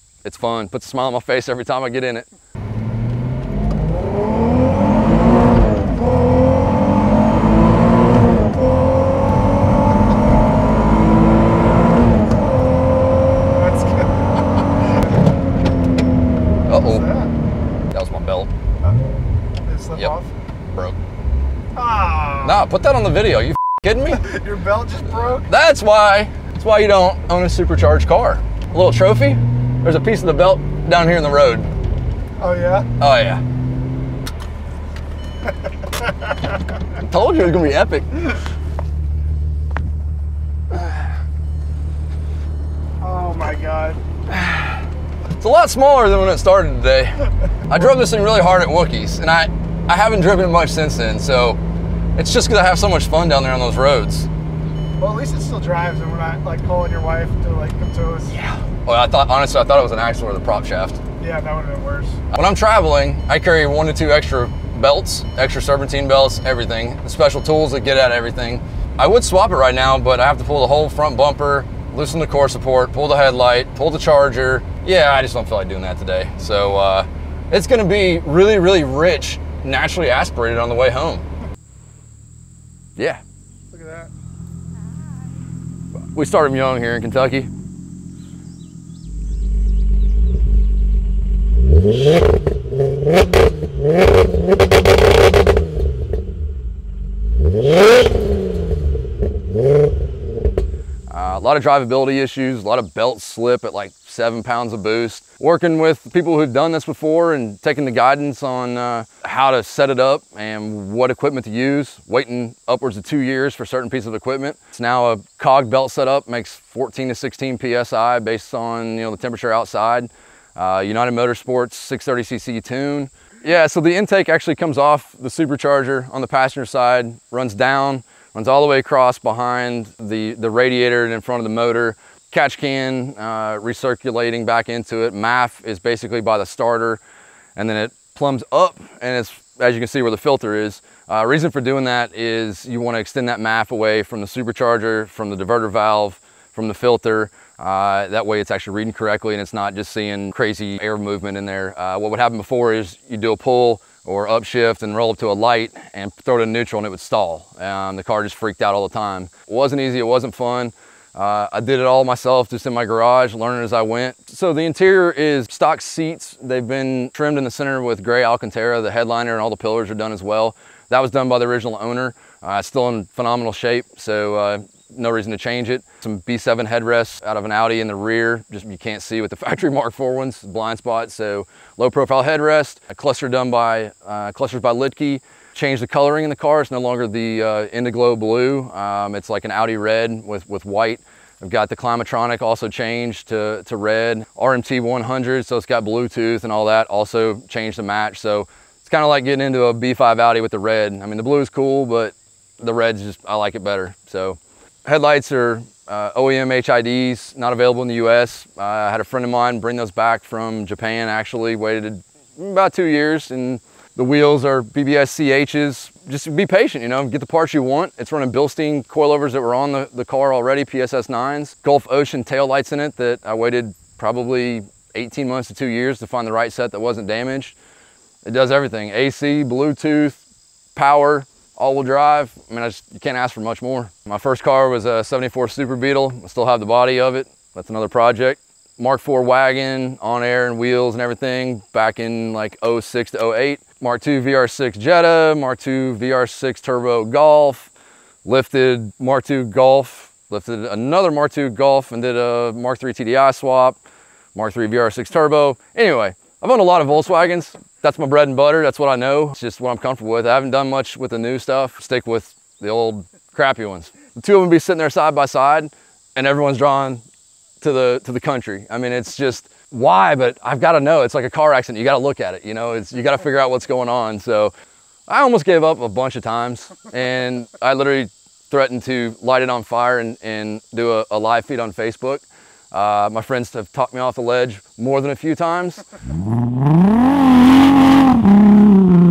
It's fun. Puts a smile on my face every time I get in it. That's good. Uh-oh. that? That was my belt. Did it slip Yep. off? Broke. Ah, Nah, put that on the video. You kidding me? your belt just broke. That's why. That's why you don't own a supercharged car. A little trophy. There's a piece of the belt down here in the road. Oh yeah. Oh yeah. I told you it was gonna be epic. Oh my god. It's a lot smaller than when it started today. I drove this thing really hard at Wookies, and I, I haven't driven it much since then. So it's just because I have so much fun down there on those roads. Well, at least it still drives, and we're not like calling your wife to like come to us. Yeah. Well, I thought honestly, I thought it was an axle or the prop shaft. Yeah, that would have been worse. When I'm traveling, I carry one to two extra belts, extra serpentine belts, everything, the special tools that get at everything. I would swap it right now, but I have to pull the whole front bumper, loosen the core support, pull the headlight, pull the charger. Yeah, I just don't feel like doing that today. So uh, it's gonna be really, really rich, naturally aspirated on the way home. Yeah, Look at that. we started them young here in Kentucky. Uh, a lot of drivability issues, a lot of belt slip at like seven pounds of boost. Working with people who've done this before and taking the guidance on uh, how to set it up and what equipment to use, waiting upwards of two years for certain pieces of equipment. It's now a cog belt setup, makes 14 to 16 PSI based on you know the temperature outside. Uh, United Motorsports 630cc tune. Yeah, so the intake actually comes off the supercharger on the passenger side, runs down, runs all the way across behind the, the radiator and in front of the motor. Catch can uh, recirculating back into it. MAF is basically by the starter and then it plumbs up and it's, as you can see where the filter is. Uh, reason for doing that is you want to extend that MAF away from the supercharger, from the diverter valve, from the filter. Uh, that way it's actually reading correctly and it's not just seeing crazy air movement in there. Uh, what would happen before is you do a pull or upshift and roll up to a light and throw it in neutral and it would stall. Um, the car just freaked out all the time. It wasn't easy, it wasn't fun. Uh, I did it all myself just in my garage, learning as I went. So the interior is stock seats. They've been trimmed in the center with gray Alcantara. The headliner and all the pillars are done as well. That was done by the original owner. Uh, still in phenomenal shape, so uh, no reason to change it. Some B7 headrests out of an Audi in the rear, just you can't see with the factory Mark IV ones, blind spot. So low profile headrest, a cluster done by, uh, clusters by Litke. Changed the coloring in the car. It's no longer the uh, Indiglo blue. Um, it's like an Audi red with, with white. I've got the Climatronic also changed to, to red. RMT 100, so it's got Bluetooth and all that, also changed to match. So it's kind of like getting into a B5 Audi with the red. I mean, the blue is cool, but the red's just, I like it better. So headlights are uh, OEM HIDs, not available in the US. Uh, I had a friend of mine bring those back from Japan actually, waited about two years and the wheels are BBS CHs. Just be patient, you know, get the parts you want. It's running Bilstein coilovers that were on the, the car already, PSS 9s. Gulf Ocean tail lights in it that I waited probably 18 months to two years to find the right set that wasn't damaged. It does everything, AC, Bluetooth, power, all-wheel drive. I mean, I just, you can't ask for much more. My first car was a 74 Super Beetle. I still have the body of it. That's another project. Mark IV wagon, on air and wheels and everything back in like 06 to 08. Mark II VR6 Jetta, Mark II VR6 Turbo Golf, lifted Mark II Golf, lifted another Mark II Golf and did a Mark III TDI swap, Mark III VR6 Turbo. Anyway, I've owned a lot of Volkswagens. That's my bread and butter. That's what I know. It's just what I'm comfortable with. I haven't done much with the new stuff. Stick with the old crappy ones. The two of them be sitting there side by side and everyone's drawn to the to the country. I mean, it's just why, but I've got to know. It's like a car accident. You got to look at it. You know, it's you got to figure out what's going on. So I almost gave up a bunch of times, and I literally threatened to light it on fire and, and do a, a live feed on Facebook. Uh, my friends have talked me off the ledge more than a few times.